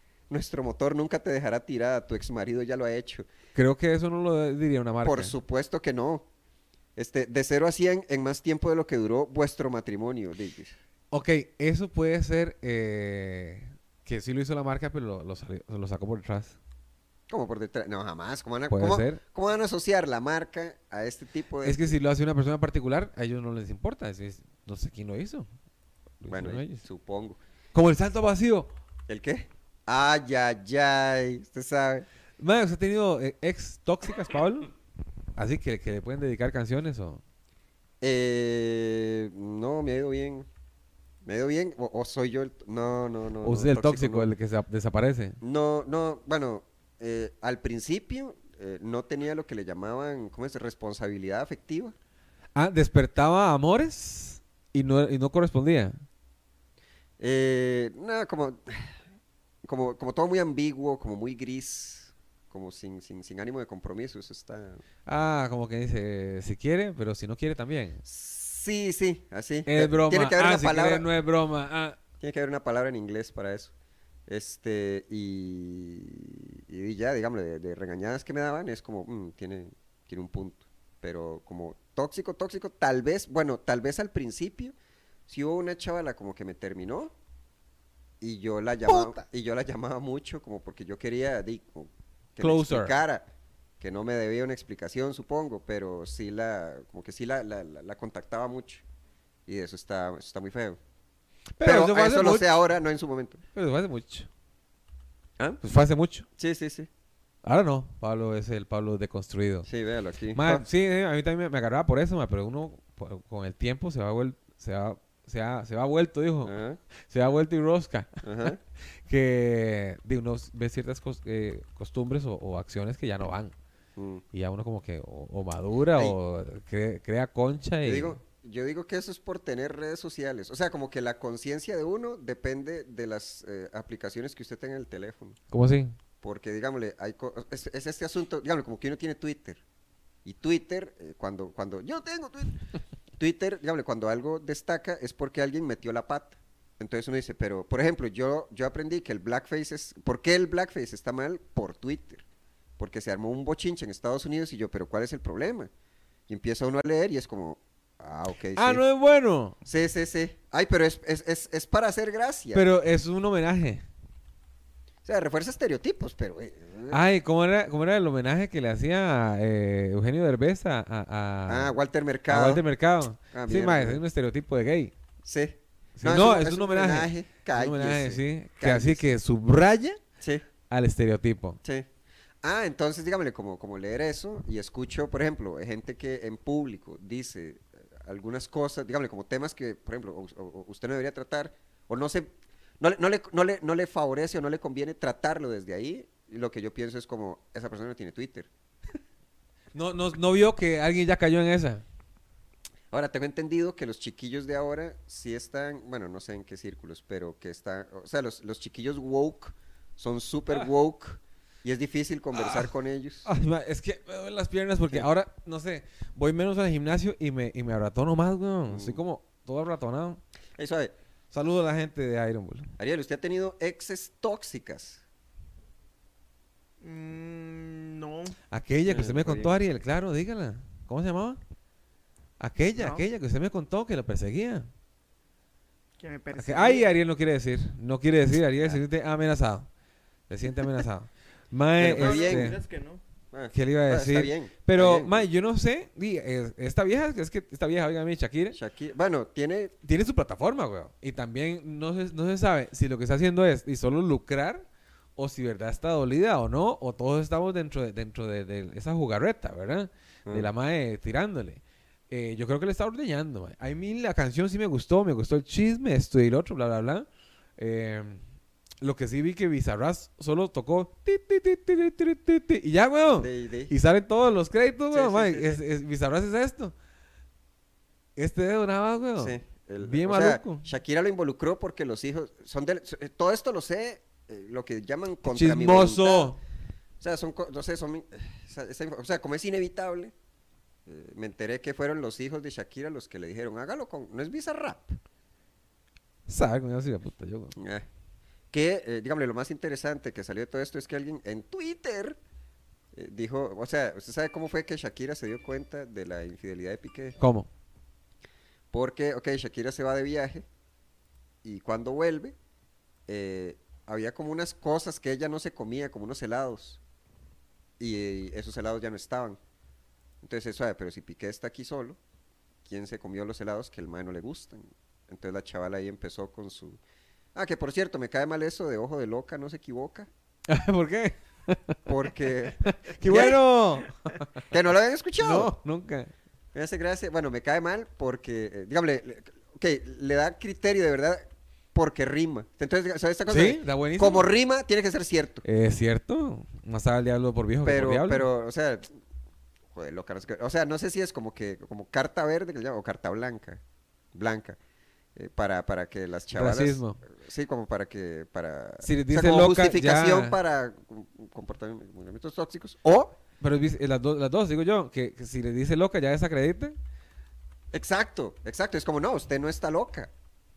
Nuestro motor nunca te dejará tirada, tu ex marido ya lo ha hecho. Creo que eso no lo diría una marca. Por supuesto que no. Este, de 0 a 100 en más tiempo de lo que duró vuestro matrimonio. Dick. Ok, eso puede ser eh, que sí lo hizo la marca, pero lo, lo salió- lo sacó por detrás. Como por detrás. No, jamás. ¿Cómo van, a, Puede cómo- ser. cómo van a asociar la marca a este tipo de.? Es que si lo hace una persona particular, a ellos no les importa. es- es- no sé quién lo hizo. Lo bueno, hicieron y- ellos. supongo. Como el salto vacío. ¿El qué? Ay, ay, ay. Usted sabe. Madre, ¿usted ha tenido eh, ex tóxicas, Pablo? Así que, que le pueden dedicar canciones o... Eh, no, me ha ido bien. ¿Me ha ido bien? ¿O, o soy yo el.? t- No, no, no. o no, usted es el tóxico, no. el que se- desaparece. No, no, bueno, eh, al principio eh, no tenía lo que le llamaban, ¿cómo es? Responsabilidad afectiva. Ah, despertaba amores y no, y no correspondía. Eh, nada, como, como, como todo muy ambiguo, como muy gris, como sin, sin, sin ánimo de compromiso, eso está... Ah, como que dice, si quiere, pero si no quiere también. Sí, sí, así. Eh, Es broma. Tiene que haber ah, una si palabra, quiere no es broma. Ah. tiene que haber una palabra en inglés para eso. Este, y, y ya, digamos, de, de regañadas que me daban, es como, mm, tiene, tiene un punto. Pero como tóxico, tóxico, tal vez, bueno, tal vez al principio, si hubo una chavala como que me terminó, y yo la llamaba, y yo la llamaba mucho, como porque yo quería di, como que me Closer. explicara, que no me debía una explicación, supongo, pero sí la, como que sí la, la- la- la contactaba mucho. Y eso está, eso está muy feo. Pero, eso fue hace eso lo mucho. sé ahora, no en su momento. Pero eso fue hace mucho. ¿Ah? Pues fue hace mucho. Sí, sí, sí. Ahora no. Pablo es el Pablo deconstruido. Sí, véalo aquí. Ma, Ah, sí, eh, a mí también me, me agarraba por eso, ma, pero uno por- con el tiempo se va vuel- se va, se ha, se va vuelto, dijo. Ajá, Se va vuelto y rosca. Ah, ajá. Que de uno ve ciertas cos- eh, costumbres o- o acciones que ya no van. Mm. Y ya uno como que o, o madura Ay. o cre- crea concha Te y... digo, Yo digo que eso es por tener redes sociales. O sea, como que la conciencia de uno depende de las eh, aplicaciones que usted tenga en el teléfono. ¿Cómo así? Porque, digámosle, hay co- es, es este asunto, digámosle, como que uno tiene Twitter. Y Twitter, eh, cuando, cuando yo tengo Twitter, Twitter, digámosle, cuando algo destaca es porque alguien metió la pata. Entonces uno dice, pero, por ejemplo, yo, yo aprendí que el blackface es, ¿por qué el blackface está mal? Por Twitter. Porque se armó un bochinche en Estados Unidos y yo, pero ¿cuál es el problema? Y empieza uno a leer y es como, ah, ok. Ah, sí. no es bueno. Sí, sí, sí. Ay, pero es, es, es, es para hacer gracia. Pero es un homenaje. O sea, refuerza estereotipos, pero... eh, Ay, ¿cómo era, cómo era el homenaje que le hacía eh, Eugenio Derbez a, a- a- ah, Walter a Mercado. Walter Mercado? Ah, sí, mierda. mae, es un estereotipo de gay. Sí. Sí, no, es un homenaje. Es un homenaje, cállese, sí. Que así cállese. que subraya Sí, al estereotipo. sí. Ah, entonces dígamele, como, como leer eso y escucho, por ejemplo, gente que en público dice eh, algunas cosas, dígamele, como temas que, por ejemplo, o- o- o usted no debería tratar, o no se, no le, no, le, no, le, no le favorece o no le conviene tratarlo desde ahí, y lo que yo pienso es como, esa persona no tiene Twitter. No, no, no vio que alguien ya cayó en esa. Ahora, tengo entendido que los chiquillos de ahora sí están, bueno, no sé en qué círculos, pero que están, o sea, los, los chiquillos woke son súper Ah. woke y es difícil conversar con ellos. Ay, ma, es que me duelen las piernas porque ahora, no sé, voy menos al gimnasio y me, y me abratono más, weón. Estoy Mm. como todo abratonado. Ey, suave. Saludo a la gente de Iron Bull. Ariel, usted ha tenido exes tóxicas. Mm, no. Aquella que Ah, usted me está contó, Ariel, claro, dígala. ¿Cómo se llamaba? Aquella, No. aquella que usted me contó que la perseguía. Que me Aque- parece. Ay, Ariel no quiere decir. No quiere decir, Ariel se siente amenazado. Se siente amenazado. Mae, Pero fue este, bien. miras que no. Ah, ¿qué le iba a ah, decir? Está bien. Pero, está bien. mae, yo no sé. di, es- Esta vieja, es que esta vieja, oigan, mi Shakira, Shakira- bueno, tiene, tiene su plataforma, weón. Y también no se, no se sabe si lo que está haciendo es y solo lucrar o si verdad está dolida o no, o todos estamos dentro de, dentro de, de esa jugarreta, ¿verdad? De Ah. la mae tirándole. Eh, yo creo que le está ordeñando, mae. A mí la canción sí me gustó, me gustó el chisme, esto y el otro, bla, bla, bla. Eh, lo que sí vi que Bizarras solo tocó ti, ti, ti, ti, ti, ti, ti, ti, y ya, weón. de- de- Y salen todos los créditos, Sí, weón. sí, mae. sí, sí. Es, es- Bizarras es esto. Este dedo nada más, weón. sí, el- bien o sea, maluco. Shakira lo involucró porque los hijos son de, todo esto lo sé, eh, lo que llaman contra mi voluntad. Chismoso. O sea, son, co- no sé, son, eh, esa- esa info- o sea, como es inevitable, eh, me enteré que fueron los hijos de Shakira los que le dijeron, hágalo con, no es Bizarrap. Sabe cómo yo soy la puta, yo, weón. Eh, Que, eh, dígame, lo más interesante que salió de todo esto es que alguien en Twitter eh, dijo, o sea, ¿usted sabe cómo fue que Shakira se dio cuenta de la infidelidad de Piqué? ¿Cómo? Porque, ok, Shakira se va de viaje y cuando vuelve, eh, había como unas cosas que ella no se comía, como unos helados. Y eh, esos helados ya no estaban. Entonces, suave, pero si Piqué está aquí solo, ¿quién se comió los helados que el mae no le gustan? Entonces la chavala ahí empezó con su... Ah, que por cierto, me cae mal eso de ojo de loca, no se equivoca. ¿Por qué? Porque... ¡Qué bueno! ¿Que no lo habían escuchado? No, nunca. Me hace gracia, bueno, me cae mal porque, eh, dígame, le- ok, le da criterio de verdad porque rima. Entonces, diga- o sea, esta cosa Sí, de, la buenísima. como rima tiene que ser cierto. Es cierto. Más sabe el diablo por viejo que pero, por diablo. pero, o sea, joder, loca, no sé qué- o sea, no sé si es como que, como carta verde que le llaman, o carta blanca, blanca, eh, para, para que las chavalas... eh, Racismo. Sí, como para que, para... Si les o sea, dice como loca, justificación ya. para comportamientos tóxicos. O, Pero es bis- eh, las, dos- las dos, digo yo, que, que si le dice loca ya desacredita. Exacto, exacto. Es como, no, usted no está loca.